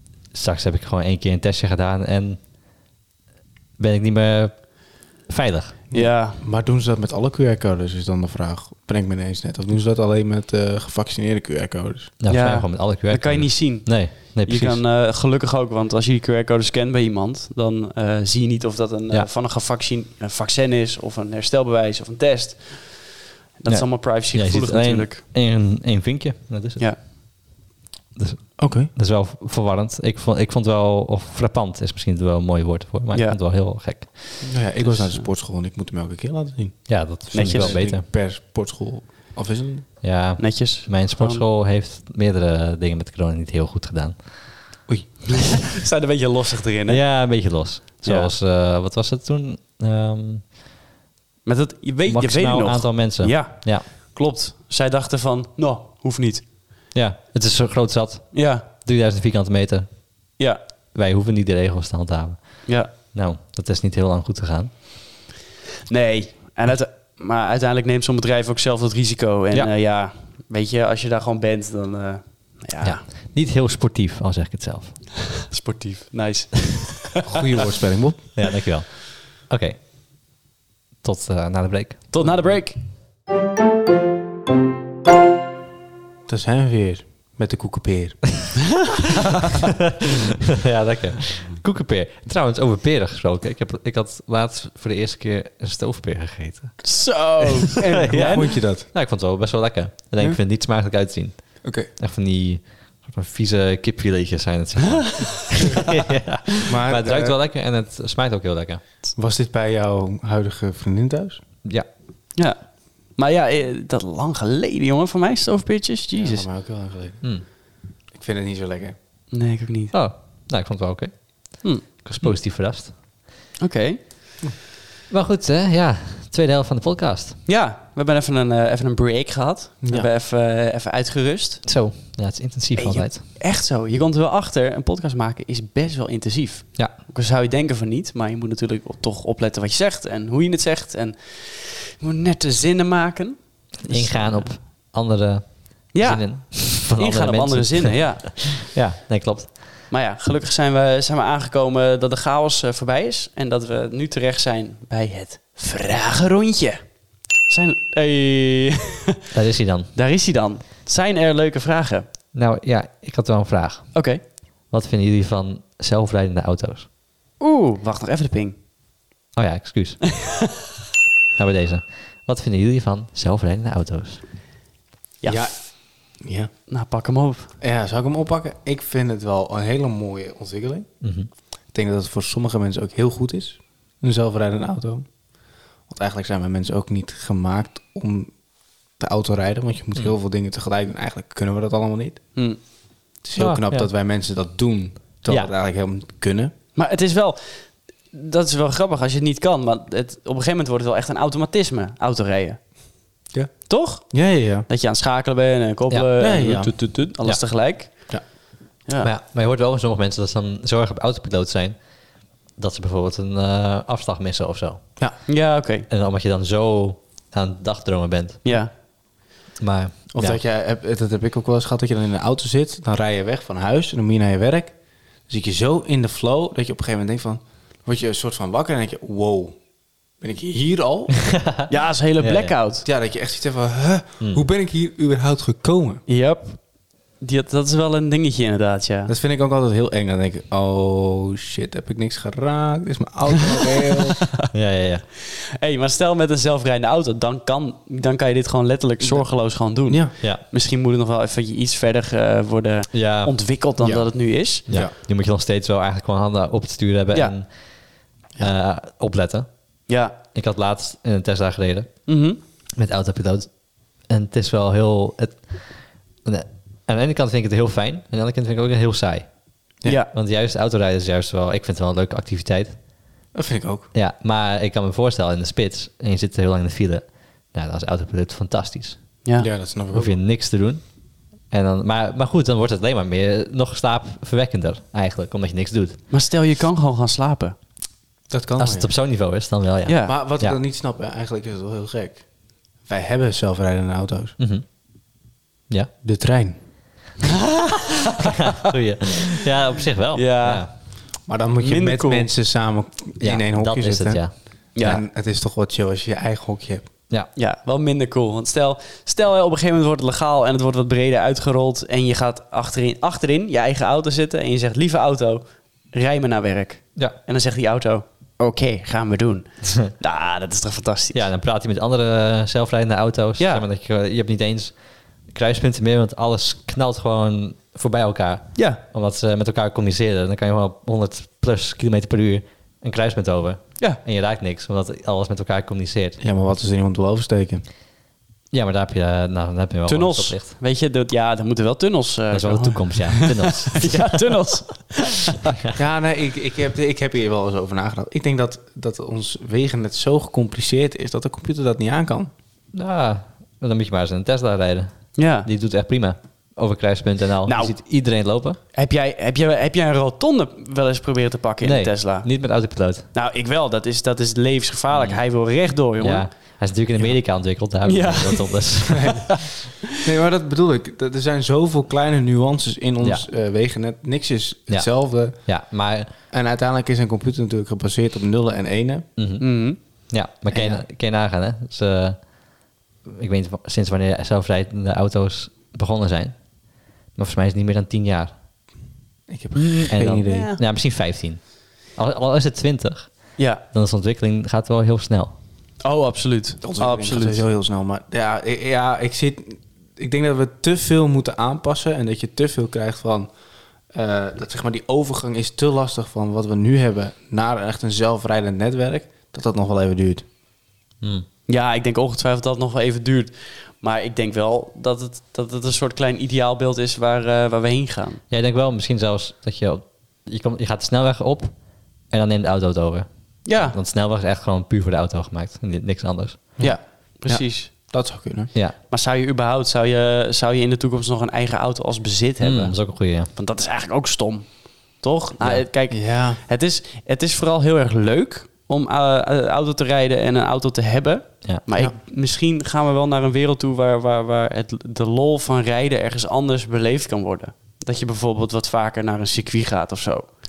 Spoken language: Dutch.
straks heb ik gewoon één keer een testje gedaan en ben ik niet meer veilig. Ja, Maar doen ze dat met alle QR-codes is dan de vraag. Brengt me ineens net. Of doen ze dat alleen met eh, gevaccineerde QR-codes? Nou, Ja. ja, gewoon met alle QR. dat kan je niet zien. Nee, Je nee precies. kan eh, gelukkig ook, want als je die QR-code scant bij iemand, dan eh, zie je niet of dat een, eh, Ja. van een, gevaccin, een vaccin is, of een herstelbewijs, of een test. Dat is Ja. allemaal privacy gevoelig alleen natuurlijk. één, één vinkje. Dat is het. Ja. Dus Oké. dat is wel verwarrend. Ik vond, ik vond wel, of frappant is misschien wel een mooi woord voor, maar Ja. ik vond het wel heel gek. Nou ja, ik was naar de sportschool en ik moet hem elke keer laten zien. Ja, dat vind ik Netjes. wel beter. Per sportschool afwisselen. Ja, Netjes. mijn sportschool heeft meerdere dingen met corona niet heel goed gedaan. Staat een beetje lastig erin, hè? Ja, een beetje los. Ja. Zoals, eh, wat was dat toen? Ehm Met dat, je weet, je weet het maximaal nog. aantal mensen. Ja, Ja. klopt. Zij dachten van, nou, hoeft niet. Ja, het is zo groot zat. Ja, 3000 vierkante meter. ja, Wij hoeven niet de regels te handhaven. ja. Nou, dat is niet heel lang goed gegaan. Nee. En uite- maar uiteindelijk neemt zo'n bedrijf ook zelf dat risico. En Ja. ja, ja weet je, als je daar gewoon bent, dan... eh, ja, Ja. Niet heel sportief, al zeg ik het zelf. sportief. Nice. Goede woordspeling, Bob. Ja, dankjewel. Oké. Tot eh, na de break. Tot na de break. Daar zijn we weer. Met de koekenpeer. ja, lekker. Koekenpeer. Trouwens, over peren gesproken. Ik, heb, ik had laatst voor de eerste keer een stoofpeer gegeten. Zo. En- Hoe vond je dat? Nou, ik vond het wel best wel lekker. Alleen, ik vind het niet smakelijk uitzien. Oké. Echt van die soort van vieze kipfiletjes zijn het. zeg maar. ja. Maar, Maar het ruikt eh, wel lekker en het smaakt ook heel lekker. Was dit bij jouw huidige vriendin thuis? Ja, ja. Maar ja, eh, dat lang geleden, jongen, van mij stoofpitjes. Jezus. Ja, maar ook heel lang geleden. Mm. Ik vind het niet zo lekker. Nee, ik ook niet. Oh, nou, ik vond het wel oké. Hm. Ik was positief verrast. Oké. Maar goed, hè, ja, tweede helft van de podcast. Ja, we hebben even een, eh, even een break gehad. We Ja. hebben even, eh, even uitgerust. Zo, ja, het is intensief Hey, altijd. je- echt zo. Je komt er wel achter, een podcast maken is best wel intensief. Ja. Ook al zou je denken van niet, maar je moet natuurlijk op- toch opletten wat je zegt en hoe je het zegt. En je moet nette zinnen maken. Dus- Ingaan op andere Ja, zinnen. Van ingaan op mensen. andere zinnen, ja. ja, nee, klopt. Maar ja, gelukkig zijn we, zijn we aangekomen dat de chaos eh, voorbij is. En dat we nu terecht zijn bij het vragenrondje. Zijn, hey, Daar is hij dan. daar is hij dan. Zijn er leuke vragen? Nou ja, ik had wel een vraag. Oké. Wat vinden jullie van zelfrijdende auto's? Oeh, wacht nog even de ping. Oh ja, excuus. nou, bij deze. Wat vinden jullie van zelfrijdende auto's? Ja. Ja. Ja. Nou, pak hem op. Ja, zou ik hem oppakken? Ik vind het wel een hele mooie ontwikkeling. Mhm. Ik denk dat het voor sommige mensen ook heel goed is. Een zelfrijdende auto. Want eigenlijk zijn wij mensen ook niet gemaakt om te autorijden. Want je Hm. moet heel veel dingen tegelijk doen. Eigenlijk kunnen we dat allemaal niet. Hm. Het is heel Ja, knap ja. dat wij mensen dat doen. Terwijl Ja. we het eigenlijk helemaal niet kunnen. Maar het is wel... Dat is wel grappig als je het niet kan. Maar het, op een gegeven moment wordt het wel echt een automatisme. Autorijden. Ja. Toch? Ja, ja, ja. Dat je aan het schakelen bent en koppelen. Ja. en Ja, ja. tut, tut, tut, alles Ja. tegelijk. Ja. Ja. Maar, ja, maar je hoort wel van sommige mensen dat ze dan zo erg op autopiloot zijn... dat ze bijvoorbeeld een eh, afslag missen of zo. Ja, oké. En dan omdat je dan zo aan het dagdromen bent. Ja. Maar, Of ja. dat jij, heb- dat heb ik ook wel eens gehad, dat je dan in een auto zit. Dan rij je weg van huis en dan moet je naar je werk. Dan zit je zo in de flow dat je op een gegeven moment denkt van... word je een soort van wakker en denk je, wow. ben ik hier al? Ja, is een hele Ja, ja. blackout. ja, dat je echt zoiets hebt van, huh, Hmm. hoe ben ik hier überhaupt gekomen? Yep. Die, dat is wel een dingetje inderdaad, ja. Dat vind ik ook altijd heel eng. Dan denk ik, oh shit, heb ik niks geraakt? Is mijn auto nog heel... ja, ja, ja. hey, maar stel met een zelfrijdende auto, dan kan, dan kan je dit gewoon letterlijk zorgeloos gewoon doen. Ja. Ja. Misschien moet het nog wel even iets verder eh, worden Ja. ontwikkeld dan Ja. dat het nu is. ja. Ja. Die moet je nog steeds wel eigenlijk gewoon handen op het stuur hebben Ja. en eh, opletten. Ja. Ik had laatst in een Tesla gereden Mhm. met autopiloot. En het is wel heel... Het, nee. Aan de ene kant vind ik het heel fijn. En aan de andere kant vind ik het ook heel saai. ja. Want juist autorijden is juist wel... Ik vind het wel een leuke activiteit. Dat vind ik ook. Ja, maar ik kan me voorstellen in de spits... en je zit heel lang in de file. Nou, dat is autopiloot fantastisch. Ja. Ja, dat snap ik Dan hoef ook. je niks te doen. En dan, maar, maar goed, dan wordt het alleen maar meer... nog slaapverwekkender eigenlijk, omdat je niks doet. Maar stel, je kan gewoon gaan slapen. Dat kan Als het wel, Oh, ja. op zo'n niveau is, dan wel ja. Ja. Maar wat Ja. ik dan niet snap, hè, eigenlijk is het wel heel gek. Wij hebben zelfrijdende auto's. Mhm. Ja, De trein. goeie. ja, op zich wel. Ja. Maar dan moet je Minder met cool. mensen samen in één hokje dat is zitten. het, ja. Ja. En het is toch wat chill als je je eigen hokje hebt. Ja, Ja, wel minder cool. Want stel, stel hè, op een gegeven moment wordt het legaal en het wordt wat breder uitgerold. En je gaat achterin, achterin je eigen auto zitten en je zegt, lieve auto, rij me naar werk. ja. En dan zegt die auto, oké, gaan we doen. nou, dat is toch fantastisch. ja dan praat je met andere eh, zelfrijdende auto's. Ja. Zeg maar dat je, eh, je hebt niet eens kruispunten meer, want alles knalt gewoon voorbij elkaar. ja. Omdat ze met elkaar communiceren. Dan kan je gewoon op 100 plus kilometer per uur een kruispunt over. Ja. En je raakt niks, omdat alles met elkaar communiceert. Ja, maar wat als er iemand wil oversteken? Ja, maar daar heb je, eh, nou, daar heb je wel gewoon Tunnels. stoplicht. Weet je, dat, ja, dan moeten wel tunnels. eh, Dat is wel de komen. toekomst, ja. Tunnels. ja, tunnels. Ja, nee, ik, ik, heb, ik heb hier wel eens over nagedacht. Ik denk dat, dat ons wegennet zo gecompliceerd is dat de computer dat niet aan kan. nou, dan moet je maar eens een Tesla rijden. Ja. Die doet echt prima. Over kruispunten en al. Nou. Je ziet iedereen lopen. Heb, jij, heb, jij, heb jij een rotonde wel eens proberen te pakken in nee, een Tesla? niet met autopiloot. Nou, ik wel. Dat is, dat is levensgevaarlijk. Hij wil rechtdoor, jongen. Ja, hij is natuurlijk in Amerika ontwikkeld. Daar hebben we Ja. ja. wat op. Dus. Nee, maar dat bedoel ik. Dat- Er zijn zoveel kleine nuances in ons eh, wegennet. Niks is Ja. hetzelfde. ja, maar, En uiteindelijk is een computer natuurlijk gebaseerd op nullen en enen. mhm. Mhm. ja, maar kan, je, kan je nagaan, hè? Dus, eh, ik weet niet wa- sinds wanneer zelfrijdende auto's begonnen zijn. Maar volgens mij is het niet meer dan 10 jaar. Ik heb geen En dan, idee. Ja. Ja, misschien 15. Al, al is het 20, Ja. dan is de ontwikkeling gaat wel heel snel. Oh, absoluut. Dat Absoluut. Zo heel snel. Maar ja, ik, ja, ik zit. Ik denk dat we te veel moeten aanpassen en dat je te veel krijgt van. eh, dat zeg maar die overgang is te lastig van wat we nu hebben naar echt een zelfrijdend netwerk. Dat dat nog wel even duurt. Hmm. Ja, ik denk ongetwijfeld dat het nog wel even duurt. Maar ik denk wel dat het, dat het een soort klein ideaalbeeld is waar, eh, waar we heen gaan. Ja, ik denk wel misschien zelfs dat je... op- Je, komt, je gaat de snelweg op en dan neemt de auto het over. Ja, Want de snelweg is echt gewoon puur voor de auto gemaakt. Ni- Niks anders. ja precies. Dat zou kunnen. Ja, Maar zou je überhaupt, zou je, zou je in de toekomst nog een eigen auto als bezit Hmm, hebben? dat is ook een goede. Ja. Want dat is eigenlijk ook stom. Toch? Nou, eh, Kijk, Ja. het is, het is vooral heel erg leuk om eh, eh, auto te rijden en een auto te hebben. Ja. Maar Ja. ik, misschien gaan we wel naar een wereld toe waar, waar, waar het, de lol van rijden ergens anders beleefd kan worden. Dat je bijvoorbeeld wat vaker naar een circuit gaat of zo.